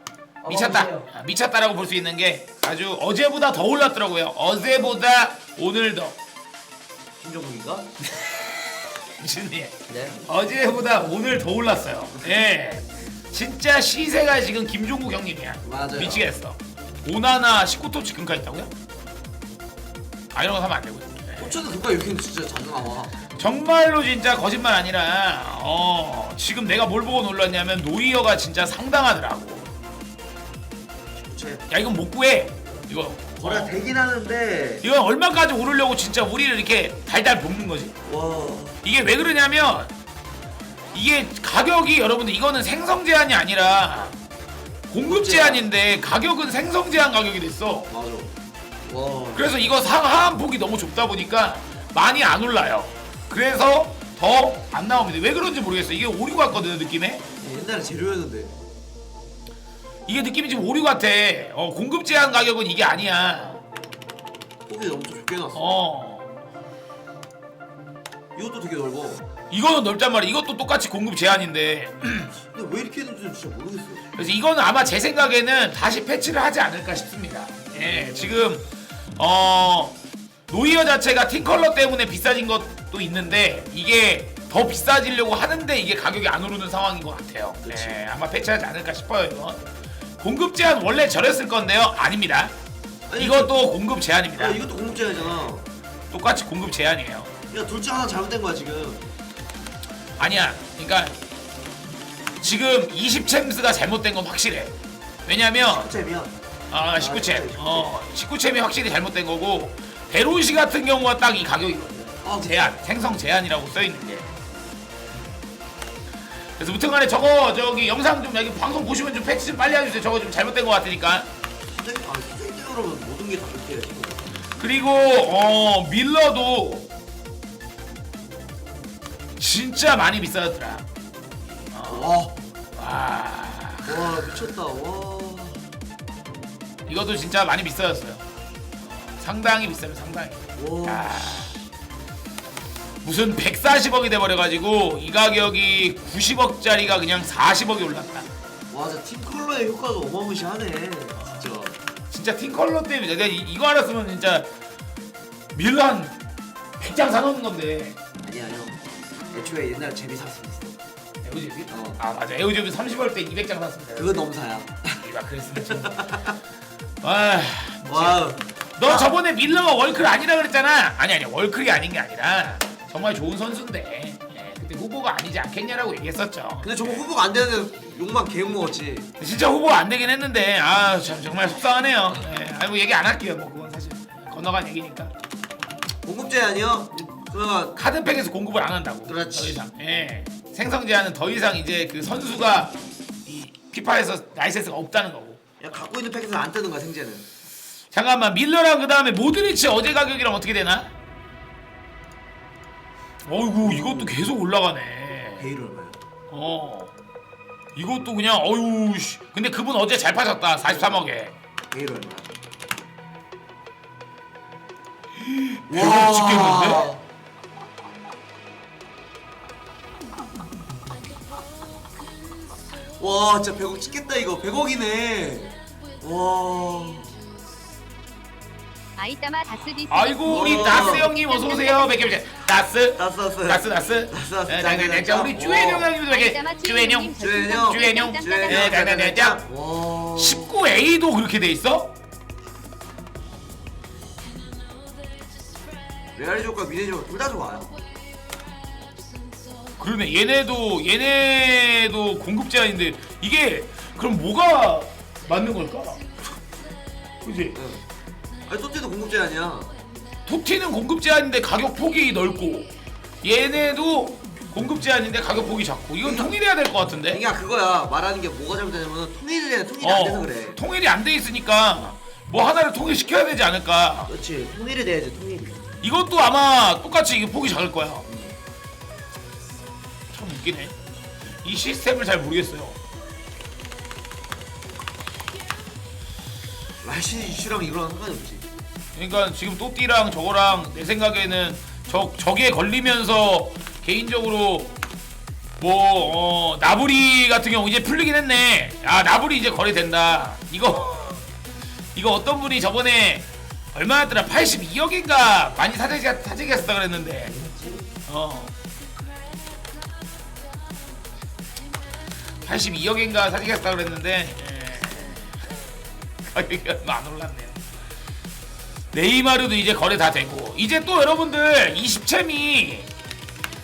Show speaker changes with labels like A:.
A: 미쳤다. 아, 미쳤다라고 볼 수 있는 게 아주 어제보다 더 올랐더라고요. 어제보다 오늘 더.
B: 김종국인가?
A: 무슨 일?
C: 네.
A: 어제보다 오늘 더 올랐어요. 예. 진짜 시세가 지금 김종국 형님이야.
B: 맞아요.
A: 미치겠어. 오나나 19토치 금가 있다고요? 아 이런 거 사면 안 되고요. 예.
B: 호천은 그거 이렇게 진짜 자주 나와.
A: 정말로 진짜 거짓말 아니라 어 지금 내가 뭘 보고 놀랐냐면 노이어가 진짜 상당하더라고. 야 이건 못 구해. 이거
B: 거래가
A: 어.
B: 되긴 하는데
A: 이건 얼마까지 오르려고 진짜 우리를 이렇게 달달 볶는 거지.
B: 와
A: 이게 왜 그러냐면 이게 가격이 여러분들 이거는 생성 제한이 아니라 공급 제한인데 가격은 생성 제한 가격이 됐어.
B: 맞아. 와
A: 그래서 이거 상하한 폭이 너무 좁다 보니까 많이 안 올라요. 그래서 더 안 나옵니다. 왜 그런지 모르겠어. 이게 오류 같거든요, 느낌에.
B: 옛날에 재료였는데.
A: 이게 느낌이 지금 오류 같아. 어, 공급 제한 가격은 이게 아니야.
B: 폭이 엄청 좁게 놨어.
A: 어.
B: 이것도 되게 넓어.
A: 이거는 넓단 말이야. 이것도 똑같이 공급 제한인데.
B: 근데 왜 이렇게 했는지 진짜 모르겠어.
A: 그래서 이거는 아마 제 생각에는 다시 패치를 하지 않을까 싶습니다. 예, 지금 어 노이어 자체가 팀 컬러 때문에 비싸진 것도 있는데 이게 더 비싸지려고 하는데 이게 가격이 안 오르는 상황인 것 같아요.
B: 그치.
A: 예, 아마 패치하지 않을까 싶어요. 이건. 공급 제한 원래 저랬을 건데요. 아닙니다.
B: 아니,
A: 이것도 공급 제한입니다.
B: 야, 이것도 공급제한이잖아.
A: 똑같이 공급 제한이에요.
B: 야 둘째 하나 잘못된 거야 지금.
A: 아니야. 그러니까 지금 20챔스가 잘못된 건 확실해. 왜냐면
B: 잼이야.
A: 아 19챔 어 19챔이 확실히 잘못된 거고 베로시 같은 경우가 딱 이 가격이거든
B: 아
A: 제한 생성 제한이라고 써있는 게 그래서 무튼간에 저거 저기 영상 좀 여기 방송 보시면 좀 패치 좀 빨리 해주세요 저거 좀 잘못된 것 같으니까
B: 선생님, 아 선생님 모든 게 다 그렇게 해. 지금.
A: 그리고 어 밀러도 진짜 많이 비싸졌더라
B: 와,
A: 와
B: 와 미쳤다. 와.
A: 이것도 진짜 많이 비싸졌어요 상당히 비싸요 상당히
B: 와.
A: 아, 무슨 140억이 돼버려가지고 이 가격이 90억짜리가 그냥 40억이 올랐다.
B: 와, 진짜 팀 컬러의 효과가 어마무시하네. 진짜.
A: 진짜 팀 컬러 때문에 내가 이, 이거 알았으면 진짜 밀란 100장 사놓는 건데.
B: 아니야 형. 애초에 옛날에 제비 샀으면 있어.
A: 에오제비?
B: 어.
A: 아 맞아 에오제비 30월 때 200장 샀습니다.
B: 그거 넘사야.
A: 이거 그랬으면 좀. 와,
B: 와우.
A: 너 저번에 밀러가 월클 아니라 그랬잖아. 아니 아니 월클이 아닌 게 아니라 정말 좋은 선수인데 예, 그때 후보가 아니지 않겠냐라고 얘기했었죠.
B: 근데 저거 후보가 안 되는데 욕만 개 먹었지.
A: 진짜 후보 안 되긴 했는데 아 참 정말 속상하네요. 예, 아이고 얘기 안 할게요. 뭐 그건 사실 건너간 얘기니까
B: 공급제 아니야? 그러면
A: 카드팩에서 공급을 안 한다고.
B: 그렇지.
A: 더 이상. 예. 생성 제한은 더 이상 이제 그 선수가 이 피파에서 라이센스가 없다는 거고.
B: 야 갖고 있는 팩에서 안 뜨는 거야 생제는.
A: 잠깐만 밀러랑 그 다음에 모드리치 어제 가격이랑 어떻게 되나? 어이구 이것도 계속 올라가네.
B: 베일 얼마야?
A: 어. 이것도 그냥 어유 씨. 근데 그분 어제 잘 파셨다. 43억에.
B: 베일 얼마야?
A: 와. 찍겠는데?
B: 와 진짜 100억 찍겠다 이거 100억이네 와
D: 아이따마 다스디스
A: 아이고 우리
B: 와.
A: 나스 형님 어서 오세요. 백개비제 나스.
B: 나스 나스
A: 나스 나스.
B: 나스, 나스.
A: 네, 네, 네, 네. 자 우리
B: 오.
A: 쭈에룡 형님도 이렇게. 쭈에룡.
B: 쭈에룡.
A: 쭈에룡. 네, 네, 네, 네, 자.
B: 와
A: 19A도 그렇게 돼 있어?
B: 레알족과 미네족 둘다 좋아요
A: 그러네. 얘네도 얘네도 공급 제한인데 이게 그럼 뭐가 맞는 걸까? 그지?
B: 응. 아니 또띠도 공급제 아니야
A: 토티는 공급 제한인데 가격 폭이 넓고 얘네도 공급 제한인데 가격 폭이 작고 이건 통일해야 될 것 같은데?
B: 이게 그거야 말하는 게 뭐가 잘못되냐면 해야 통일이 안 돼서 그래
A: 통일이 안 돼 있으니까 뭐 하나를 통일시켜야 되지 않을까?
B: 그렇지 통일이 돼야지 통일이
A: 이것도 아마 똑같이 이게 폭이 작을 거야. 참 웃기네. 이 시스템을 잘 모르겠어요.
B: 라이신 이슈랑 이거랑 상관이 없지
A: 그러니까 지금 또띠랑 저거랑 내 생각에는 저 저게 걸리면서 개인적으로 뭐 어, 나부리 같은 경우 이제 풀리긴 했네. 아 나부리 이제 거래된다. 이거 이거 어떤 분이 저번에 얼마였더라? 82억인가 많이 사재기 사재기 했다 그랬는데 어 82억인가 사재기 했다 그랬는데 예. 가격이 안 올랐네요. 네이마르도 이제 거래 다 되고 이제 또 여러분들 20챔이